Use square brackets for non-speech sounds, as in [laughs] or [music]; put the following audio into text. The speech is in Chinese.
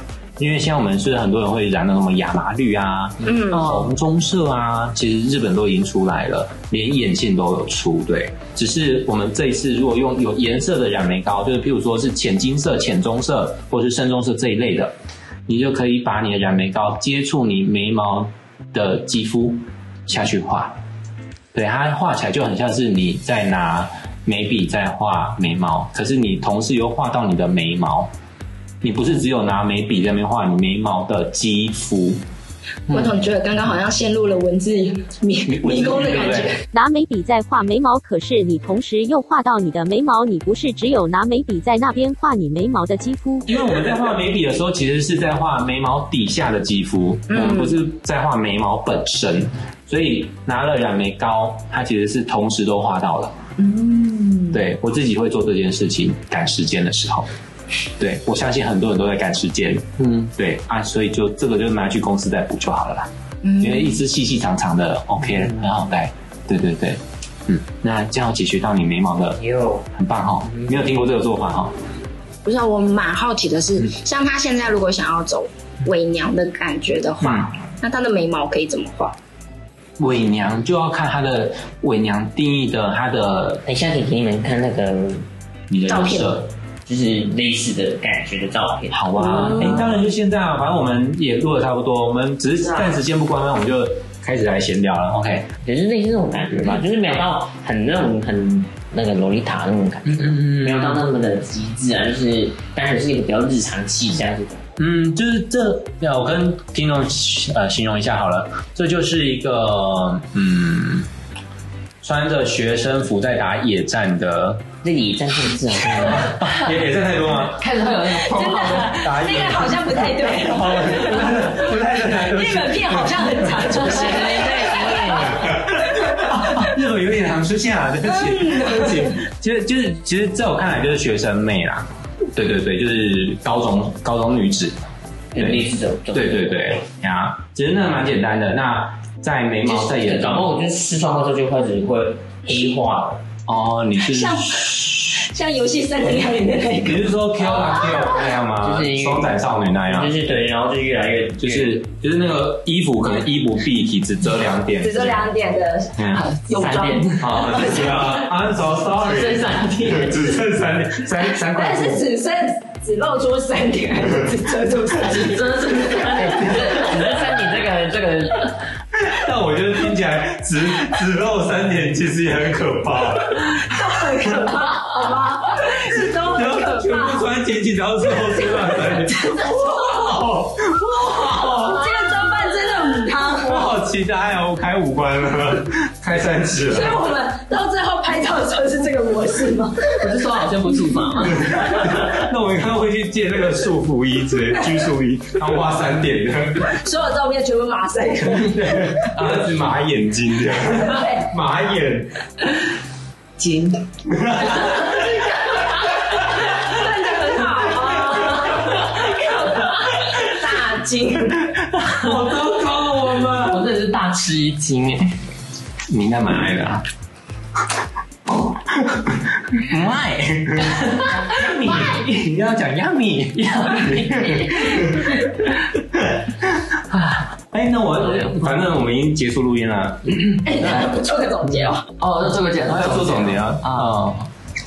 因为像我们是很多人会染那种什么亚麻绿啊、嗯，哦红棕色啊，其实日本都已经出来了，连眼线都有出。对，只是我们这一次如果用有颜色的染眉膏，就是譬如说是浅金色、浅棕色或是深棕色这一类的，你就可以把你的染眉膏接触你眉毛的肌肤下去画，对，它画起来就很像是你在拿眉笔在画眉毛，可是你同时又画到你的眉毛。你不是只有拿眉笔在那边画你眉毛的肌肤，我总觉得刚刚好像陷入了 [laughs] 文字迷迷宫的感对不觉对。拿眉笔在画眉毛，可是你同时又画到你的眉毛，你不是只有拿眉笔在那边画你眉毛的肌肤？因为我们在画眉笔的时候，其实是在画眉毛底下的肌肤，我们不是在画眉毛本身，所以拿了染眉膏，它其实是同时都画到了。嗯，对我自己会做这件事情，赶时间的时候，对我相信很多人都在赶时间。嗯，对啊，所以就这个就拿去公司再补就好了啦。嗯，因为一支细细长长的，OK，很好戴。对对对，嗯，那这样解决到你眉毛的，有很棒哈、哦。没有听过这个做法哈、哦。不是啊，我蛮好奇的是，像他现在如果想要走伪娘的感觉的话，那他的眉毛可以怎么画？伪娘就要看她的伪娘定义的她的等一哎下可以给你们看那个你的照人片设，就是类似的感觉的照片。好啊。嗯哎、当然就现在啊，反正我们也录的差不多，我们只啊是暂时先不关麦，我们就开始来闲聊了。OK，就是类似那种感觉嗯吧，就是没有到很那种很那个洛丽塔那种感嗯觉，没有到那么的极致啊，就是单纯是一个比较日常气啊这样子。嗯，就是这，那我跟听众呃形容一下好了，这就是一个嗯，穿着学生服在打野战的，这里战术是啊， [laughs] 野野战太多 [laughs] 吗？开始会有那种真的，打野那嗯个好像不太对， [laughs] 不太可能，日本片好像很常出现。 [laughs] 日本有点常出现啊，对不起，对不起。其实就是，其实在我看来就是学生妹啦，对对对，就是高中高中女子，有类似的，对对对，呀，其实那蛮简单的。那在眉毛在眼然后妆我就试穿过之后就开始会黑化了，哦，你是像像游戏三零两里面那个，你是说 Q 啊 Q 那样吗就是？双仔少女那样就，是对，然后就越来越就是就是那个衣服可能衣不蔽体，只遮两点， [laughs] 只这两点的嗯。 [laughs] 泳装， [laughs] 好，谢谢啊，I'm so sorry， [laughs] 身上贴。只剩三点三三块布但是只剩只露出三点，还是只遮住三点？遮住三点。只是三点这个这个但我觉得听起来只只露三点，其实也很可怕。很可怕，好吗？是都很然后可全怕部。穿紧紧，然后之后吃饭三点，这个装扮真的很汤，我好期待哦！我开五关了，开三指所以了。我们到最后拍照的时候是这个模式吗？我就说好像不处罚嘛，那我应该会去借那个束缚衣之类，拘束衣，然后画三点的， [laughs] 所有照片全部马赛克。然后是马眼睛的，对，马眼。金那就很好啊。大金，好糟糕，我们。我真的是大吃一惊哎！你应该蛮爱的啊。卖， [laughs] 你要讲 yummy。哎，那 [laughs] 我反正我们已经结束录音了，哎，做个总结哦。哦，那这个简单还要做总结啊。啊哦，